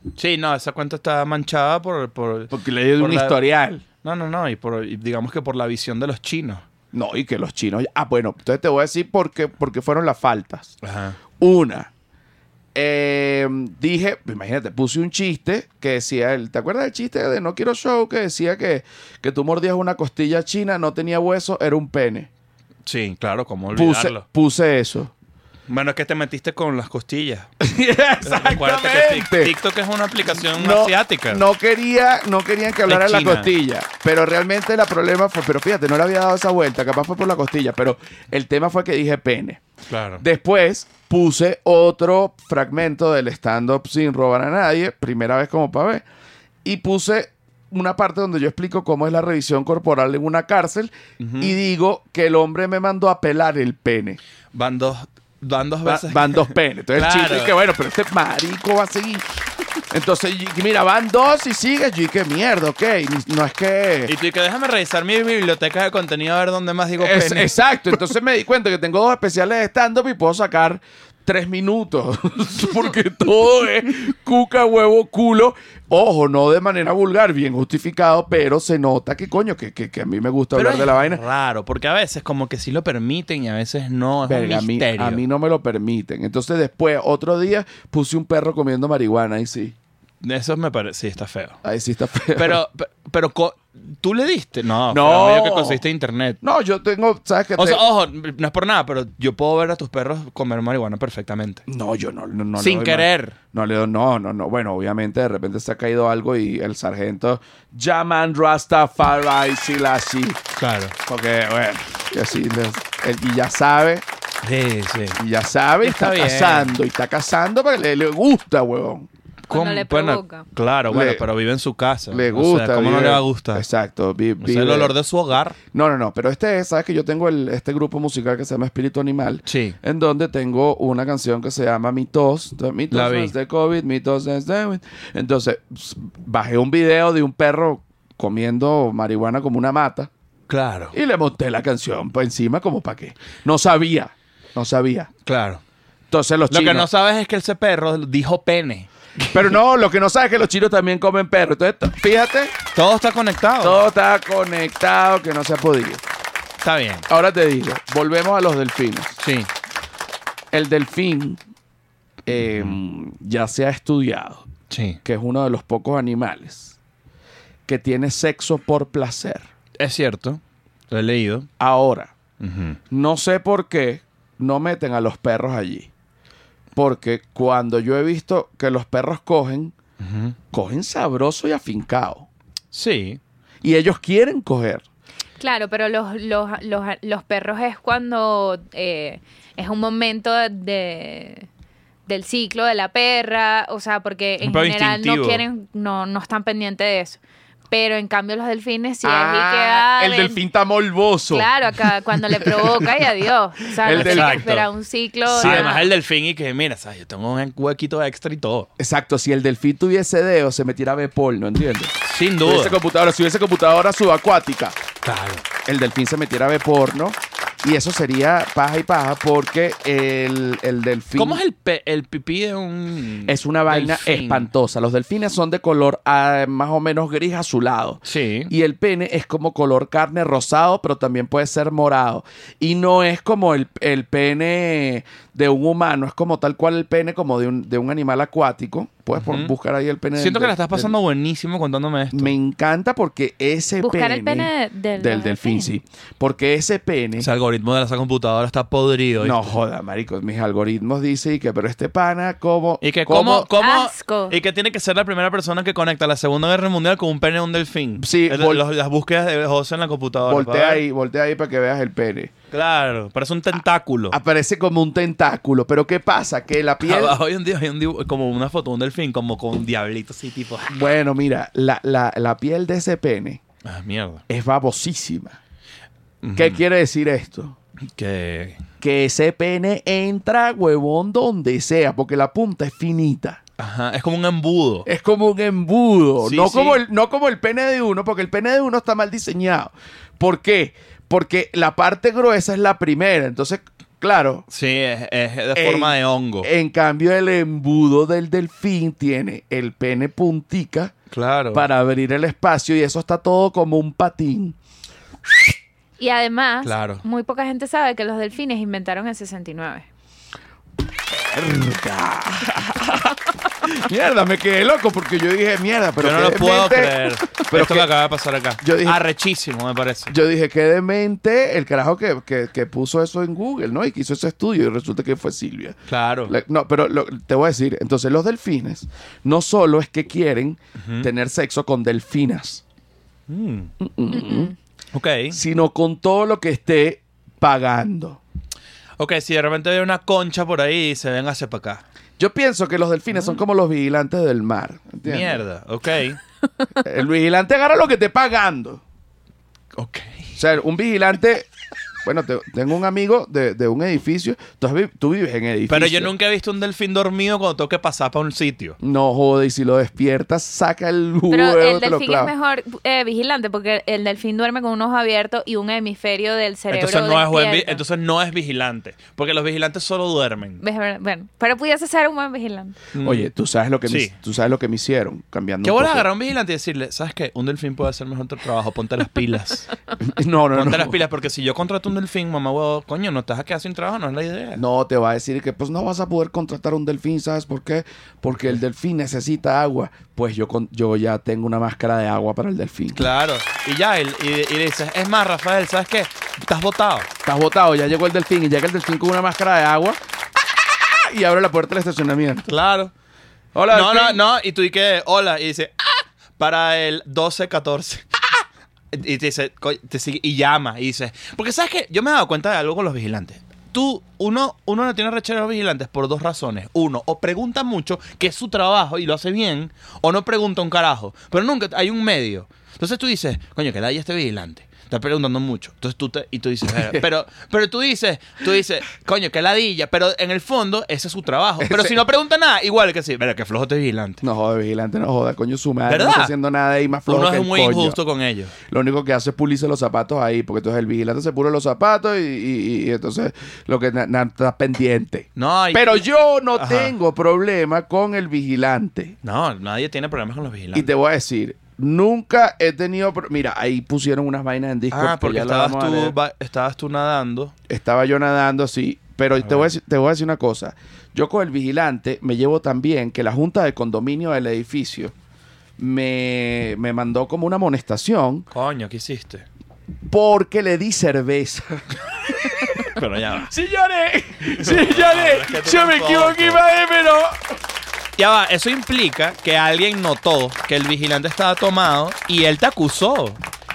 Sí, no, esa cuenta está manchada por. por Porque le dio Por un la- historial. no, no, no. Y por, y digamos que por la visión de los chinos. No, y que los chinos. Ah, bueno, entonces te voy a decir por qué, por qué fueron las faltas. Ajá. Una, eh, dije, imagínate, puse un chiste que decía, el- ¿te acuerdas del chiste de No Quiero Show? Que decía que, que tú mordías una costilla china, no tenía hueso, era un pene. Sí, claro, como Puse, olvidarlo. puse eso. Bueno, es que te metiste con las costillas. Acuérdate que Tik- Exactamente. TikTok es una aplicación No, asiática. no quería, no querían que hablara Es la china. costilla, pero realmente el problema fue, pero fíjate, no le había dado esa vuelta, capaz fue por la costilla, pero el tema fue que dije pene. Claro. Después puse otro fragmento del stand-up sin robar a nadie, primera vez como para ver, y puse una parte donde yo explico cómo es la revisión corporal en una cárcel y digo que el hombre me mandó a pelar el pene. Van dos, van dos Va- veces. van dos penes. Entonces el Claro. chiste es que bueno, pero este marico va a seguir. Entonces, y- y mira, van dos y sigue. Yo y qué mierda, ok. ni- No es que... Y tú y que déjame revisar mi biblioteca de contenido a ver dónde más digo Es- pene. exacto, entonces me di cuenta que tengo dos especiales de stand-up y puedo sacar tres minutos. Porque todo es cuca, huevo, culo. Ojo, no de manera vulgar, bien justificado, pero se nota que coño, que, que- que a mí me gusta Pero hablar de es la vaina. Raro, porque a veces como que sí lo permiten y a veces no. Es Verga, a un mí, misterio. a mí no me lo permiten. Entonces después, otro día, puse un perro comiendo marihuana. Ahí sí, Eso me parece. Sí, está feo. ahí sí está feo. Pero, pe- pero, co- ¿tú le diste? No. No. fue medio que conseguiste internet. No, yo tengo, ¿sabes qué? O Te- sea, ojo, no es por nada, pero yo puedo ver a tus perros comer marihuana perfectamente. no, yo no, no, no le Sin doy querer. más. No le doy, no, no, no. Bueno, obviamente de repente se ha caído algo y el sargento Yaman Rastafari Silasi. Claro. Porque, bueno, y así, les- él- y ya sabe, Sí, sí. y ya sabe, y está, Está bien. cazando, y está cazando porque le, le gusta, huevón. Cuando ¿Cómo? le Bueno, provoca. claro, bueno, Le- pero vive en su casa. Le O gusta. sea, ¿Cómo no vive- le va a gustar? Exacto. vi- O sea, el vive- olor de su hogar. No, no, no, pero este es, sabes que yo tengo el, este grupo musical que se llama Espíritu Animal. Sí. En donde tengo una canción que se llama Mi tos. Entonces, Mi tos La vi. es de COVID, mi tos es de COVID. Entonces, s- bajé un video de un perro comiendo marihuana como una mata Claro, y le monté la canción por encima como para qué. No sabía, no sabía. claro. Entonces los Lo que chinos... no sabes es que ese perro dijo pene. Pero no, lo que no sabes es que los chinos también comen perro. Entonces, t- fíjate, Todo está conectado. todo está conectado que no se ha podido. Está bien. Ahora te digo, volvemos a los delfines. Sí. El delfín eh, ya se ha estudiado Sí. que es uno de los pocos animales que tiene sexo por placer. Es cierto. Lo he leído. Ahora, no sé por qué no meten a los perros allí. Porque cuando yo he visto que los perros cogen, cogen sabroso y afincado. Sí. Y ellos quieren coger. Claro, pero los, los, los, los perros es cuando eh, es un momento de del ciclo de la perra, o sea, porque en Un pedo general no instintivo. quieren, no, no están pendientes de eso. Pero en cambio los delfines sí Ah, es y que, ah, el ven- delfín está morboso. Claro, acá cuando le provoca y adiós. O sea, El no tienen que delfín. esperar un ciclo. Ah. Sí, nada. además el delfín y que, mira, ¿sabes? yo tengo un huequito extra y todo. Exacto, si el delfín tuviese dedos, se metiera a ver porno, ¿entiendes? Sin Si hubiese duda. computadora, si hubiese computadora subacuática, Claro. el delfín se metiera a ver porno. Y eso sería paja y paja porque el, el delfín ¿Cómo es el, pe- el pipí de un. es una vaina delfín? espantosa. Los delfines son de color ah, más o menos gris azulado. Sí. Y el pene es como color carne rosado, pero también puede ser morado. Y no es como el, el pene de un humano, es como tal cual el pene como de un, de un animal acuático. Puedes por- Ujú. buscar ahí el pene. del- Siento que la estás del- pasando buenísimo contándome esto. Me encanta porque ese Buscar pene. el pene del, del delfín, sí. Porque ese pene. Ese algoritmo de esa computadora está podrido. No joda, marico. Mis algoritmos dicen y que, pero este pana, ¿cómo? Y que cómo, cómo Asco. y que tiene que ser la primera persona que conecta la Segunda Guerra Mundial con un pene de un delfín. Sí, El- vol- los- las búsquedas de José en la computadora. Voltea para ver. ahí, voltea ahí para que veas el pene. Claro, parece un tentáculo. Aparece como un tentáculo, pero ¿qué pasa? Que la piel. Ah, Hoy en día hay un dibu- como una foto de un delfín como con un diablito así tipo. ah, Bueno, mira, la, la- la piel de ese pene Ah, mierda. es babosísima. ¿Qué quiere decir esto? Que Que ese pene entra huevón donde sea, porque la punta es finita. ajá, es como un embudo. Es como un embudo. Sí, no, sí. Como el, no como el pene de uno, porque el pene de uno está mal diseñado. ¿Por qué? Porque la parte gruesa es la primera. Entonces, claro. Sí, es, es de en- forma de hongo. En cambio, el embudo del delfín tiene el pene puntica claro. para abrir el espacio y eso está todo como un patín. Y además, Claro. muy poca gente sabe que los delfines inventaron el 69. Mierda. Mierda, me quedé loco porque yo dije, mierda, pero Yo no qué lo puedo demente. creer. Pero que- Esto que acaba de pasar acá. Yo dije- Arrechísimo, me parece. Yo dije, qué demente el carajo que, que- que puso eso en Google, ¿no? Y que hizo ese estudio y resulta que fue Silvia. Claro. La- no, pero lo- te voy a decir, entonces los delfines no solo es que quieren tener sexo con delfinas, Mm. Ok. sino con todo lo que esté pagando. Ok, si de repente hay una concha por ahí, se ven hacia para acá. Yo pienso que los delfines son como los vigilantes del mar. ¿entiendes? Ah. Mierda. Ok. El vigilante agarra lo que esté pagando. Ok. O sea, un vigilante. Bueno, te- tengo un amigo de, de un edificio. Tú, has vi- tú vives en edificio. Pero yo nunca he visto un delfín dormido cuando tengo que pasar para un sitio. No jode, y si lo despiertas, saca el Uh, huevo Pero el te lo delfín es clava. mejor eh, vigilante porque el delfín duerme con un ojo abierto y un hemisferio del cerebro Entonces no, es buen vi- despierto. entonces no es vigilante. Porque los vigilantes solo duermen. Ves, Bueno, pero pudiese ser un buen vigilante. Oye, tú sabes lo que Mm. Sí. me, tú sabes lo que me hicieron cambiando. ¿Qué un bola poco. agarrar a un vigilante y decirle, ¿sabes qué? Un delfín puede hacer mejor tu trabajo, ponte las pilas. No, no, Ponte no. las pilas, porque si yo contrato un delfín, mamá huevo, coño, no estás a quedar sin trabajo, no es la idea. No, te va a decir que pues no vas a poder contratar un delfín, ¿sabes por qué? Porque el delfín necesita agua. Pues yo con- yo ya tengo una máscara de agua para el delfín. Claro. Y ya, y, y- y le dices, es más, Rafael, ¿sabes qué? Estás botado. Estás botado, ya llegó el delfín y llega el delfín con una máscara de agua ¡Ah! y abre la puerta del estacionamiento. Claro. Hola, no, no, delfín. no. Y tú y que, hola. Y dice, "Ah", para el 12-14. Y te dice, co- te sigue- y llama. Y dice, porque sabes que yo me he dado cuenta de algo con los vigilantes. Tú, uno, uno no tiene rechera a los vigilantes por dos razones. Uno, o pregunta mucho, que es su trabajo y lo hace bien, o no pregunta un carajo. Pero nunca hay un medio. Entonces tú dices, coño, que da ya este vigilante. Está preguntando mucho. Entonces tú te, y tú dices, "Verga". pero, pero tú dices, tú dices, coño, que ladilla. Pero en el fondo, ese es su trabajo. Pero si no pregunta nada, igual que sí, pero que flojo este vigilante. No joda, vigilante, no joda, coño, su madre. No ¿Verdad? está haciendo nada ahí más flojo Uno que es el muy coño. injusto con ellos. Lo único que hace es pulirse los zapatos ahí, porque entonces el vigilante se pule los zapatos y, y- y entonces lo que na- na- está pendiente. No, y- Pero yo no Ajá. tengo problema con el vigilante. No, nadie tiene problemas con los Y vigilantes. te voy a decir, nunca he tenido... pro- Mira, ahí pusieron unas vainas en disco. ah, que porque ya las estabas vamos a leer. tú, va- estabas tú nadando. estaba yo nadando así. Pero te voy, a decir, te voy a decir una cosa. Yo con el vigilante me llevo también que la junta de condominio del edificio me, me mandó como una amonestación Coño, ¿qué hiciste? porque le di cerveza. Pero ya va. ¡Sí lloré! ¡Sí lloré! es que tú Yo me tampoco. equivoqué, madre, pero... Ya va, eso implica que alguien notó que el vigilante estaba tomado y él te acusó.